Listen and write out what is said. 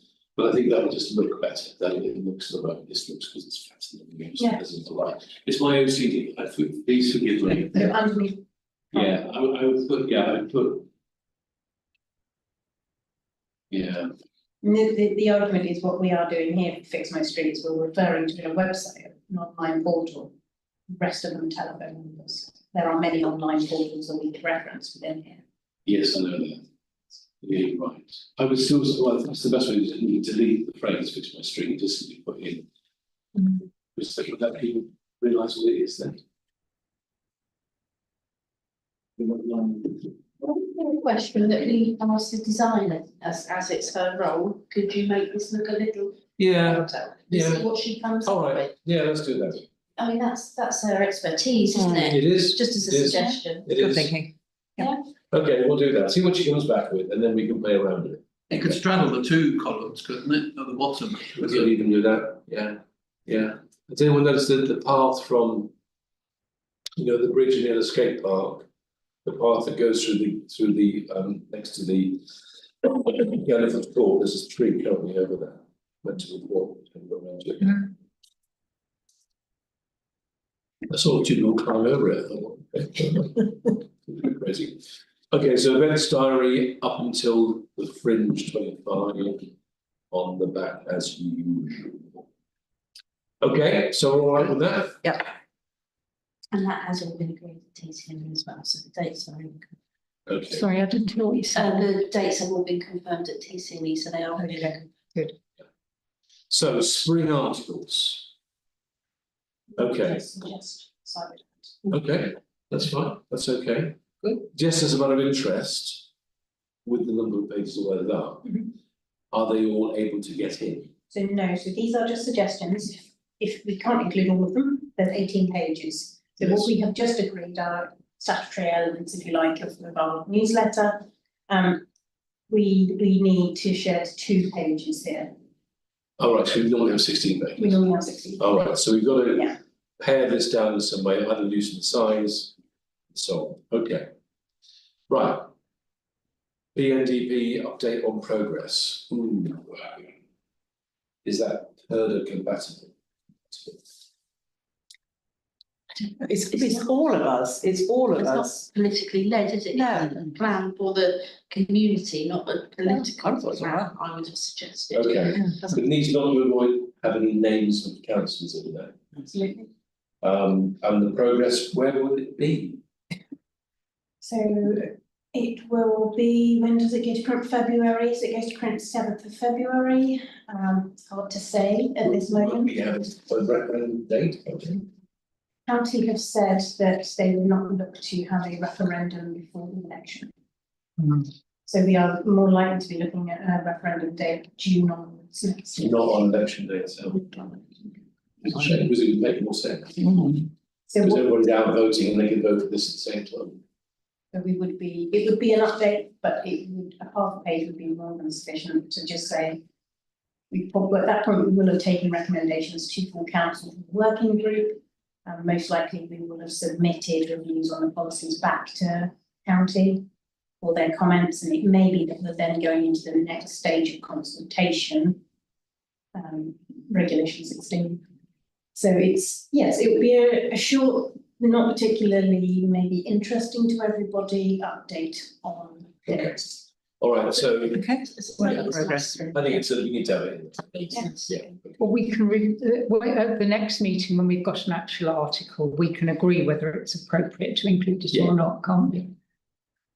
But I think that would just look better, that it looks the way this looks because it's flat and everything else Yeah. doesn't align. It's my OCD, I think, please forgive me. So underneath, Yeah, I would, I would put, yeah, I would put. Yeah, the, the, the argument is what we are doing here for Fix My Streets, we're referring to a website, an online portal. The Rest of them telephone numbers, there are many online portals that we could reference within here. yes, I know that. Yeah, you're right. I would still, well, that's the best way to delete the phrase fix my street, just simply put in, Mm-hmm. just so that people realise what it is then. One question that we asked the designer, as, as it's her role, could you make this look a little Yeah, better? This is Uh, yeah. what she comes All right. up with. yeah, let's do that. I mean, that's, that's her expertise, isn't it? It is, Just as a Yes. suggestion. it Good is. thinking. Okay, we'll do that. See what she comes back with and then we can play around with it. It could straddle the two columns, couldn't it, at the bottom? We can even do that, yeah, yeah. Has anyone noticed that the path from, you know, the bridge near the skate park? The path that goes through the, through the, um, next to the elephant court, there's a tree currently over there. Went to the walk and go around it. I saw two people climb over it. I thought, okay. Crazy. Okay, so events diary up until the fringe twenty-five on the back as usual. Okay, so we're all right with that? And that has all been agreed at TCM as well, so the dates are, in- Okay, Sorry, I didn't hear what you uh, said. the dates have all been confirmed at TCM, so they are. Okay. so spring articles. Okay, Suggest, sorry. okay, that's fine, that's okay. Just as a matter of interest, with the number of pages that were up, Mhm. are they all able to get in? So no, so these are just suggestions, if we can't include all of them, there's eighteen pages. So Yes. what we have just agreed are statutory elements, if you like, of of our newsletter. Um, we, we need to shed two pages here, All Oh, right, so we normally have sixteen we pages. only have sixteen. All right, so we've got Yeah. to pare this down in some way, either loosen the size, so, on. okay. Right. BNDP update on progress. Ooh. Is that herder compatible? It's, it's all of us, it's all of It's not- us. Politically led, is it? No. It's a Plan for the community, not a I thought political it was all right. plan, I would have suggested. Okay, we need to not to avoid having names of councillors in there. Absolutely. Um, and the progress, where would it be? So it will be, when does it go to print? February, so it goes to print seventh of February. Um, it's hard to say at this moment. We have a referendum date, okay? County have said that they will not look to have a referendum before the election. Hmm. So we are more likely to be looking at a referendum date June onwards next year. Not on election day itself. It's a shame, because it would make more sense. Mm-hmm. Mm. So Because what- everyone's out voting and they can vote for this at the same time. so we would be, it would be an update, but it would, a half page would be more than sufficient to just say we probably, at that point, we will have taken recommendations to full council from the working group. And most likely, we will have submitted reviews on the policies back to county for their comments, and it may be that we're then going into the next stage of consultation. Um, regulation sixteen. So it's, yes, it would be a, a short, not particularly maybe interesting to everybody, update on this. All right, so I Okay, It's Well, like it's progress. last- think it's, we need to have it. in. Yes. Yeah. well, we can, re- uh, well, at the next meeting, when we've got an actual article, we can agree whether it's appropriate to include it Yeah. or not, can't we?